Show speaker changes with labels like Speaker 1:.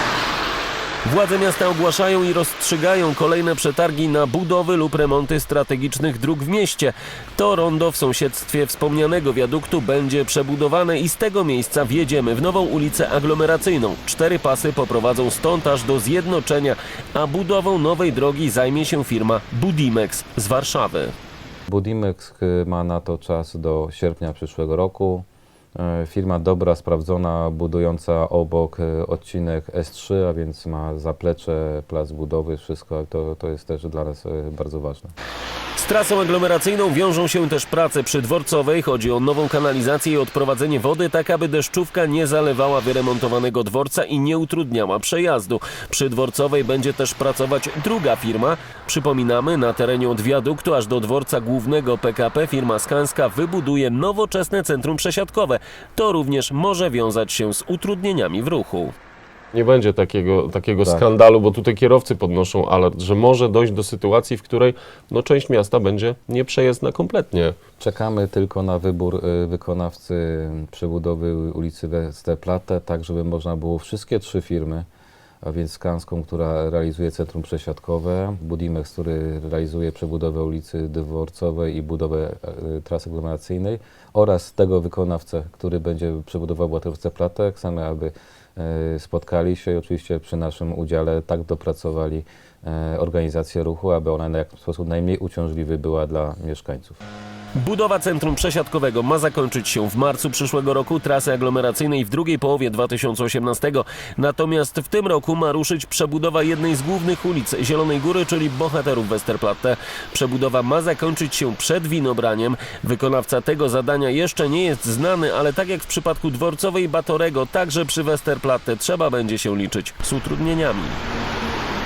Speaker 1: Władze miasta ogłaszają i rozstrzygają kolejne przetargi na budowy lub remonty strategicznych dróg w mieście. To rondo w sąsiedztwie wspomnianego wiaduktu będzie przebudowane i z tego miejsca wjedziemy w nową ulicę aglomeracyjną. Cztery pasy poprowadzą stąd aż do zjednoczenia, a budową nowej drogi zajmie się firma Budimex z Warszawy.
Speaker 2: Budimex y, ma na to czas do sierpnia przyszłego roku. E, Firma dobra, sprawdzona, budująca obok e, odcinek S3, a więc ma zaplecze, plac budowy, wszystko. To, to jest też dla nas e, bardzo ważne.
Speaker 1: Z trasą aglomeracyjną wiążą się też prace przy Dworcowej. Chodzi o nową kanalizację i odprowadzenie wody, tak aby deszczówka nie zalewała wyremontowanego dworca i nie utrudniała przejazdu. Przy Dworcowej będzie też pracować druga firma. Przypominamy, na terenie od wiaduktu aż do dworca głównego PKP firma Skanska wybuduje nowoczesne centrum przesiadkowe. To również może wiązać się z utrudnieniami w ruchu.
Speaker 3: Nie będzie takiego, takiego
Speaker 2: Tak.
Speaker 3: skandalu, bo tutaj kierowcy podnoszą alert, że może dojść do sytuacji, w której no, część miasta będzie nieprzejezdna kompletnie.
Speaker 2: Czekamy tylko na wybór e, wykonawcy przebudowy ulicy Westerplatte, tak żeby można było wszystkie trzy firmy, a więc Skanską, która realizuje centrum przesiadkowe, Budimex, który realizuje przebudowę ulicy Dworcowej i budowę e, trasy aglomeracyjnej oraz tego wykonawcę, który będzie przebudował Westerplatte, chcemy, aby e, spotkali się i oczywiście przy naszym udziale tak dopracowali e, organizację ruchu, aby ona na jak sposób najmniej uciążliwy była dla mieszkańców.
Speaker 1: Budowa centrum przesiadkowego ma zakończyć się w marcu przyszłego roku, trasy aglomeracyjnej w drugiej połowie 2018. Natomiast w tym roku ma ruszyć przebudowa jednej z głównych ulic Zielonej Góry, czyli Bohaterów Westerplatte. Przebudowa ma zakończyć się przed winobraniem. Wykonawca tego zadania jeszcze nie jest znany, ale tak jak w przypadku Dworcowej Batorego, także przy Westerplatte trzeba będzie się liczyć z utrudnieniami.